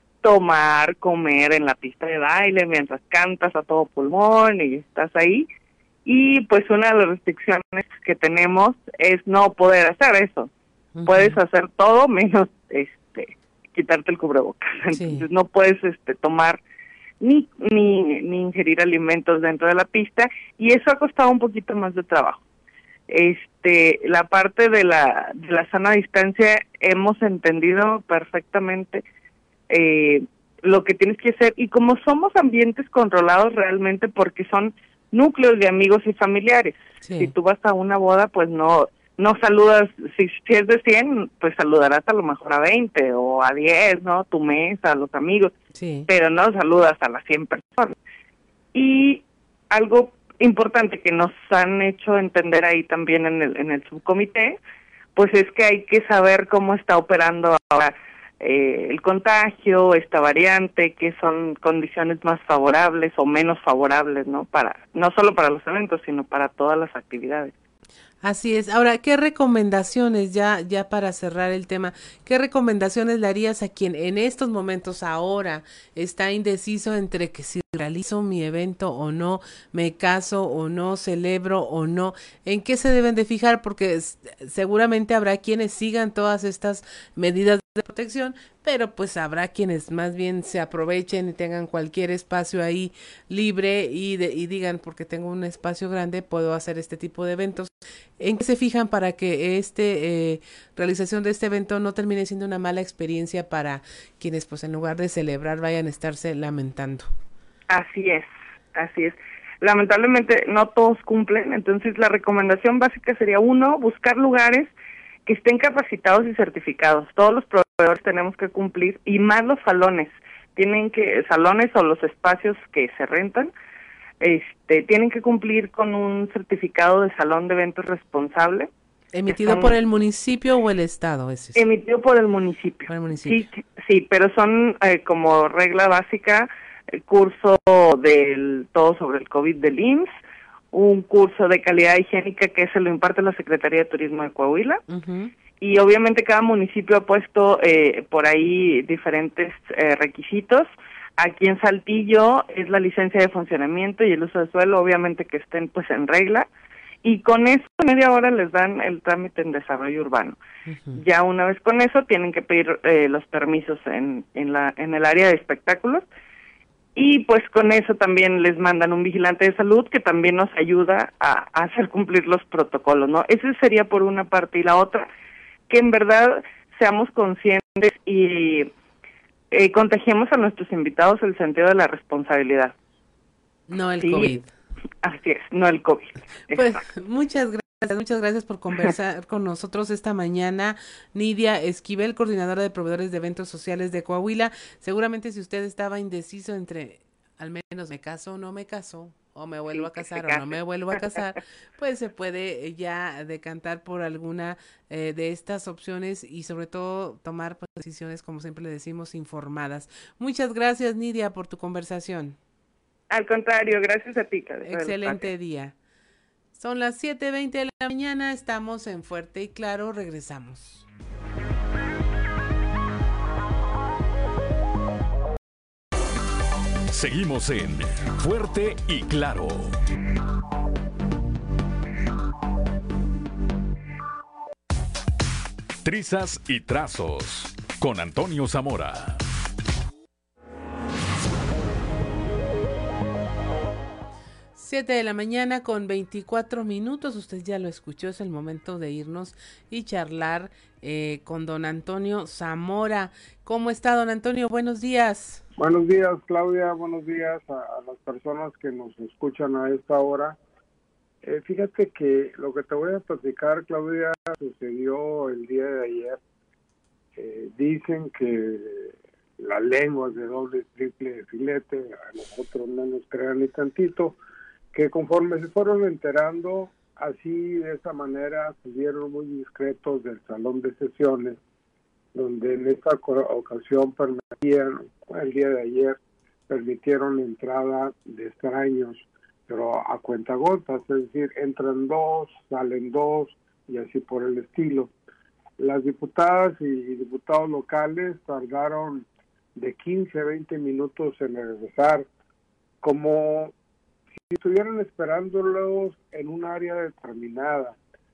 tomar, comer en la pista de baile mientras cantas a todo pulmón y estás ahí. Y pues una de las restricciones que tenemos es no poder hacer eso. Puedes hacer todo menos este quitarte el cubrebocas. Entonces no puedes este tomar ni, ni, ni ingerir alimentos dentro de la pista y eso ha costado un poquito más de trabajo. Este, la parte de la, de la sana distancia hemos entendido perfectamente eh, lo que tienes que hacer y como somos ambientes controlados realmente porque son núcleos de amigos y familiares. Si tú vas a una boda, pues no no saludas, si, si, es de 100, pues saludarás a lo mejor a 20 o a 10, ¿no? Tu mesa, los amigos, pero no saludas a las 100 personas. Y algo importante que nos han hecho entender ahí también en el, en el subcomité, pues es que hay que saber cómo está operando ahora eh, el contagio, esta variante, que son condiciones más favorables o menos favorables, ¿no? Para no solo para los eventos, sino para todas las actividades. Así es. Ahora, ¿qué recomendaciones, ya, ya para cerrar el tema, qué recomendaciones le harías a quien en estos momentos ahora está indeciso entre que si realizo mi evento o no, me caso o no, celebro o no, en qué se deben de fijar? Porque seguramente habrá quienes sigan todas estas medidas de protección, pero pues habrá quienes más bien se aprovechen y tengan cualquier espacio ahí libre y, y digan, porque tengo un espacio grande, puedo hacer este tipo de eventos. ¿En qué se fijan para que este eh, realización de este evento no termine siendo una mala experiencia para quienes pues en lugar de celebrar vayan a estarse lamentando? Así es, así es. Lamentablemente no todos cumplen, entonces la recomendación básica sería uno, buscar lugares que estén capacitados y certificados. Todos los proveedores tenemos que cumplir y más los salones. Tienen que salones o los espacios que se rentan este tienen que cumplir con un certificado de salón de eventos responsable. ¿Emitido por el municipio o el estado? Ese Emitido por el municipio. Sí, sí, pero son eh, como regla básica el curso del todo sobre el COVID del IMSS, un curso de calidad higiénica que se lo imparte la Secretaría de Turismo de Coahuila. Y obviamente cada municipio ha puesto eh, por ahí diferentes eh, requisitos. Aquí en Saltillo es la licencia de funcionamiento y el uso de suelo, obviamente que estén pues en regla. Y con eso, media hora les dan el trámite en desarrollo urbano. Ya una vez con eso, tienen que pedir eh, los permisos en, en, la, en el área de espectáculos y pues con eso también les mandan un vigilante de salud que también nos ayuda a, hacer cumplir los protocolos, ¿no? Ese sería por una parte y la otra, que en verdad seamos conscientes y eh, contagiemos a nuestros invitados el sentido de la responsabilidad. No el COVID. Así es, no el COVID. Pues muchas gracias. Muchas gracias por conversar con nosotros esta mañana. Nidia Esquivel, coordinadora de proveedores de eventos sociales de Coahuila. Seguramente si usted estaba indeciso entre al menos me caso o no me caso, o me vuelvo a casar o no me vuelvo a casar, pues se puede ya decantar por alguna eh, de estas opciones y sobre todo tomar pues, decisiones, como siempre le decimos, informadas. Muchas gracias, Nidia, por tu conversación. Al contrario, gracias a ti. Excelente día. Son las 7.20 de la mañana, estamos en Fuerte y Claro, regresamos. Seguimos en Fuerte y Claro. Trizas y Trazos con Antonio Zamora. 7 de la mañana con 24 minutos. Usted ya lo escuchó, es el momento de irnos y charlar eh, con don Antonio Zamora. ¿Cómo está, don Antonio? Buenos días. Buenos días, Claudia. Buenos días a, las personas que nos escuchan a esta hora. Eh, fíjate que lo que te voy a platicar, Claudia, sucedió el día de ayer. eh, dicen que la lengua es de doble, triple filete, a nosotros no nos crean ni tantito, que conforme se fueron enterando, así de esa manera vieron muy discretos del salón de sesiones, donde en esta ocasión permitían, el día de ayer, permitieron la entrada de extraños, pero a cuenta gotas, es decir, entran dos, salen dos y así por el estilo. Las diputadas y diputados locales tardaron de 15 a 20 minutos en regresar, como si estuvieran esperándolos en un área determinada,